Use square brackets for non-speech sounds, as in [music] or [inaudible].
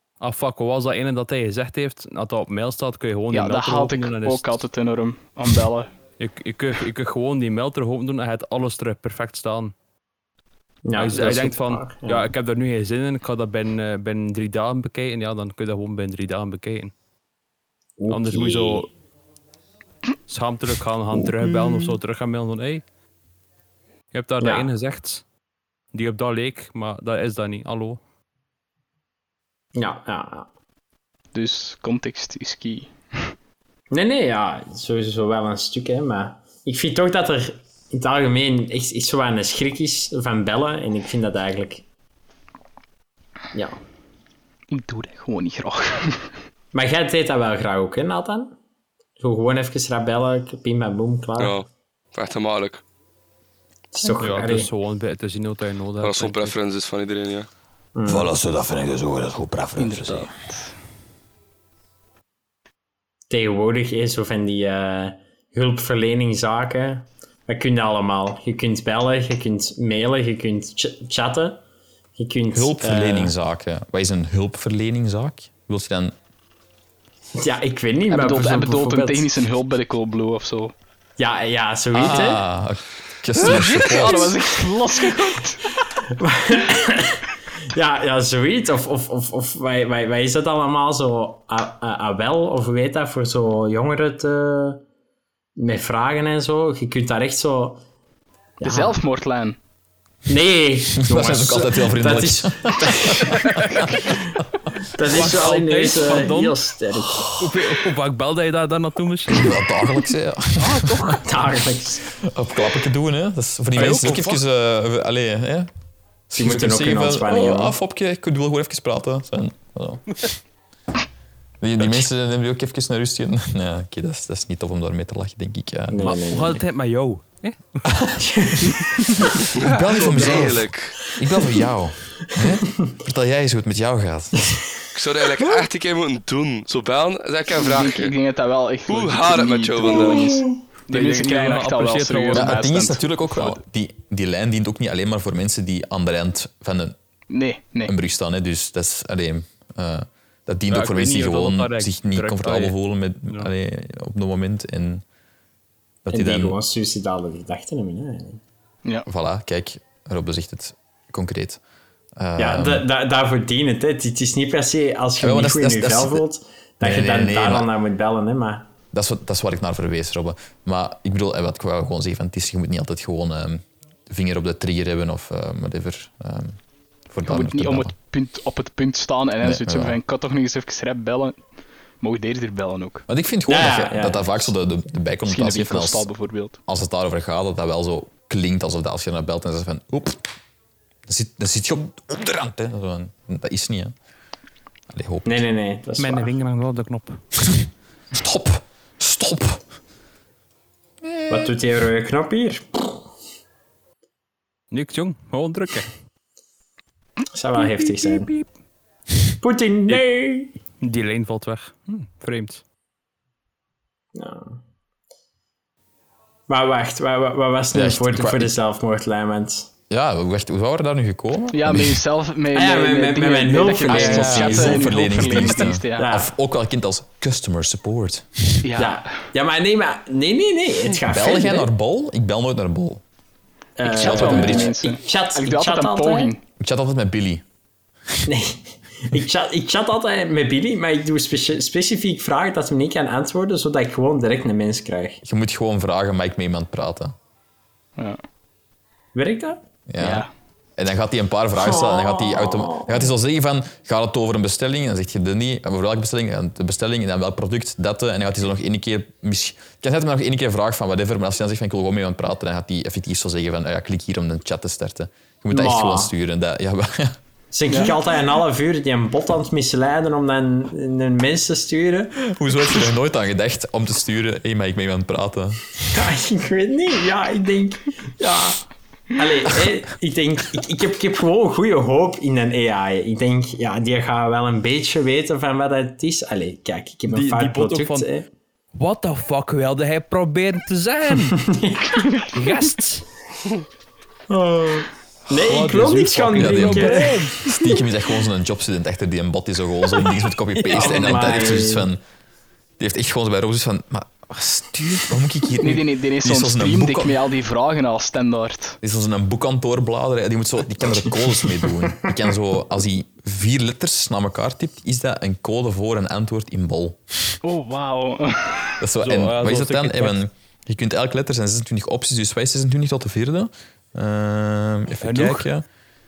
ah fuck, wat was dat ene dat hij gezegd heeft? Dat dat op mail staat, kun je gewoon ja die dat mail haalt terug ik openen en ook is het- altijd enorm aan bellen. Je, je, kunt, je kunt gewoon die mail terug open doen en je hebt alles terug perfect staan. Ja, als je, dat als is je denkt goed van, waar, ja. ik heb daar nu geen zin in, ik ga dat binnen, eh, binnen drie dagen bekijken, ja, dan kun je dat gewoon binnen drie dagen bekijken. Anders moet je zo schaamtelijk gaan, gaan terugbellen of zo, terug gaan mailen van, hé, hey, je hebt daar Ja. dat in gezegd, die op dat leek, maar dat is dat niet, hallo. Ja, ja, ja. Dus context is key. Nee, nee, ja, sowieso wel een stuk, hè, maar ik vind toch dat er in het algemeen echt, echt zo wat een schrik is van bellen en ik vind dat eigenlijk. Ja. Ik doe dat gewoon niet graag. Maar jij deed dat wel graag ook, hè, Nathan? Zo gewoon even rap bellen, pim, bam, boom, klaar. Ja, echt gemakkelijk. Het is Ja, toch... dus het allee. is gewoon bij te zien wat je nodig Dat is zo'n hebt. preferences van iedereen, ja. Hmm. Voilà, zo, dat vind ik dus ook, dat is goed preferenties. hè. tegenwoordig is, zo van die eh hulpverleningzaken. Dat kun je allemaal. Je kunt bellen, je kunt mailen, je kunt ch- chatten. Je kunt, eh, Hulpverleningzaak, Eh. ja. Wat is een hulpverleningzaak? Wilt je dan... eh, ja, ik weet niet, Hij maar bedoelt, voor hij zo bedoelt een bijvoorbeeld- technische hulp bij de Coolblue of zo. Ja, ja, zoiets, hè. Ah, customer Oh, dat support. was echt losgekookt. Ja, ja, zoiets. Of, of, of, of wij, wij, wij is dat allemaal zo? ah, A- A- Abel, of hoe heet dat, voor zo jongeren te, met vragen en zo. Je kunt daar echt zo... De zelfmoordlijn. Nee, jongens. zijn ze ook altijd heel vriendelijk. Dat is, [laughs] dat is wel in altijd deze van Don. heel sterk. Hoe- Hoe vaak belde je daar dan naartoe misschien? Ja, dagelijks, hè. Dagelijks. Op klappetje doen, hè. Dat is voor die Ah, mensen ook, ook even... eh, we- allee, hè. Die Moet moeten ik ook in zeggen van, ontspanning, oh, jongen. af, Fopje, ik wil gewoon even praten. Zo. Zo. [laughs] Die, die mensen nemen die ook even naar rust. in. [laughs] Nee, oké, dat, is, dat is niet tof om daarmee te lachen, denk ik. Ja. Nee, Maar nee, nee. hoe gaat het met jou? hè? Ik bel [laughs] niet voor mezelf. Eigenlijk. Ik bel voor jou. Hè? Vertel jij eens hoe het met jou gaat. Ik zou dat eigenlijk echt een keer moeten doen. Zo bellen, dat is ik een Ik, ik vraagje. denk dat dat wel echt... Hoe leuk gaat het met is. jou vandaag? Die mensen krijgen dat echt al wel apprecieert serieus trouwens. Ja, het ding is bijstand. natuurlijk ook wel... Die, die lijn dient ook niet alleen maar voor mensen die aan de rand van een, Nee, nee. een brug staan. Hè. Dus dat is alleen... eh, dat dient Ja, ook voor ik weet mensen die niet of dat gewoon dat zich direct niet comfortabel bij- voelen met, Ja. allee, op dat moment. En dat En die die dan gewoon suicidale gedachten hebben. Hè. eigenlijk. Ja. voilà, kijk, Rob zegt het concreet. Eh, Ja, da- da- daarvoor dient het. Hè. Het- Het is niet per se als je Ja, je niet maar dat goed is- in je dat is- vel dat is- voelt, dat Nee, je nee, dan nee, daar maar- dan naar moet bellen. Hè. Maar dat, is wat, dat is waar ik naar verwees, Robbe. Maar ik bedoel, eh, wat ik wou gewoon zeggen, van, het is, je moet niet altijd gewoon ehm, de vinger op de trigger hebben of eh, whatever. ehm, voor Je daar moet te niet om het bellen. punt, op het punt staan en dan Nee, zoiets hebben ja. van, ik kan toch nog eens even rap bellen. Mocht eerder bellen ook. Want ik vind gewoon Ja, dat, je- ja. dat dat vaak zo de, de, de Misschien een bijconnotatie heeft. winkelstad Als, bijvoorbeeld. als het daarover gaat, dat dat wel zo klinkt alsof dat als je naar belt en zegt van oep, dan zit, dan zit je op, op de rand. Hè. Zo van, dat is niet, hè. Allee, hoop. nee, nee, nee. Dat is Mijn waar. vinger hangt wel op de knop. Stop! Stop! Wat doet die rode knop hier? Niks jong, gewoon drukken. Zou wel heftig zijn. Poetin, nee! Die lijn valt weg. Hm, vreemd. Ja. Maar wacht, wat, wat, wat was nu Ja, echt, voor, ik wou- voor de ik- zelfmoordlijn? want- Ja, wacht, hoe waren we daar nu gekomen? Ja, met jezelf, met, Ah ja, met- met- met mijn hulpverlening- hulpverleningsdienst. Ja. Ja. Of ook wel kind als customer support. Ja. Ja. ja, maar nee, maar... Nee, nee, nee. Het gaat Bel verder, jij hè. naar Bol? Ik bel nooit naar Bol. Eh, Ik chat wel met die mensen. Ik chat, Ik ik doe altijd chat een altijd. poging. Ik chat altijd met [laughs] Billy. Nee. Ik chat, ik chat altijd met Billy, maar ik doe speci- specifiek vragen dat hij niet kan antwoorden, zodat ik gewoon direct een mens krijg. Je moet gewoon vragen, mag ik met iemand praten? Ja. Werkt dat? Ja. Ja. En dan gaat hij een paar vragen stellen. En dan Oh. gaat hij, autom- dan gaat hij zo zeggen van, gaat het over een bestelling? En dan zegt je dat niet. En over welke bestelling? En de bestelling en dan welk product, dat. eh. En dan gaat hij zo nog één keer... Misschien, ik kan net maar nog één keer vragen van whatever. Maar als je dan zegt van, ik wil gewoon met iemand praten, dan gaat hij effectief zo zeggen van, ah ja, klik hier om de chat te starten. Je moet dat echt Maar. gewoon sturen. Dat, ja, maar- [laughs] Zeg ik altijd een half uur die een bot aan het misleiden om dan een mens te sturen? Hoezo heb je er nooit aan gedacht om te sturen? Hé, mag ik met iemand praten? Ja, [laughs] ik weet niet. Ja, ik denk... Ja. Allee, hè, ik denk... Ik, ik, heb, ik heb gewoon goede hoop in een AI. Ik denk, ja, die gaat wel een beetje weten van wat het is. Allee, kijk, ik heb een Die- die fout bot ook product, van- hè. What the fuck wilde hij proberen te zijn? Gast. Nee, ik die wil zoekt niks gaan fucking- Ja, die drinken. bot. Stiekem is echt gewoon zo'n jobstudent achter die een bot die zo gewoon zo'n ding met copy-paste. Ja, en dan maar- daar heeft ze zoiets van... Die heeft echt gewoon zo bij Roos van... Maar Wat stuurt? Wat moet ik hier nu- Nee, die, die, die heeft Die is zo'n als een stream boek- dik met al die vragen al standaard. Dit is als in een boekkantoor bladeren. Die, moet zo, die kan er codes mee doen. Die kan zo, als hij vier letters naar elkaar tipt, is dat een code voor een antwoord in bol. Oh, [laughs] wauw. Dat is zo, Zo, en, ja, wat zo'n is dat dan? stukje tekst. Even, je kunt elke letter zijn 26 opties, dus wij 26 tot de vierde. Ehm, even Genoeg. kijken.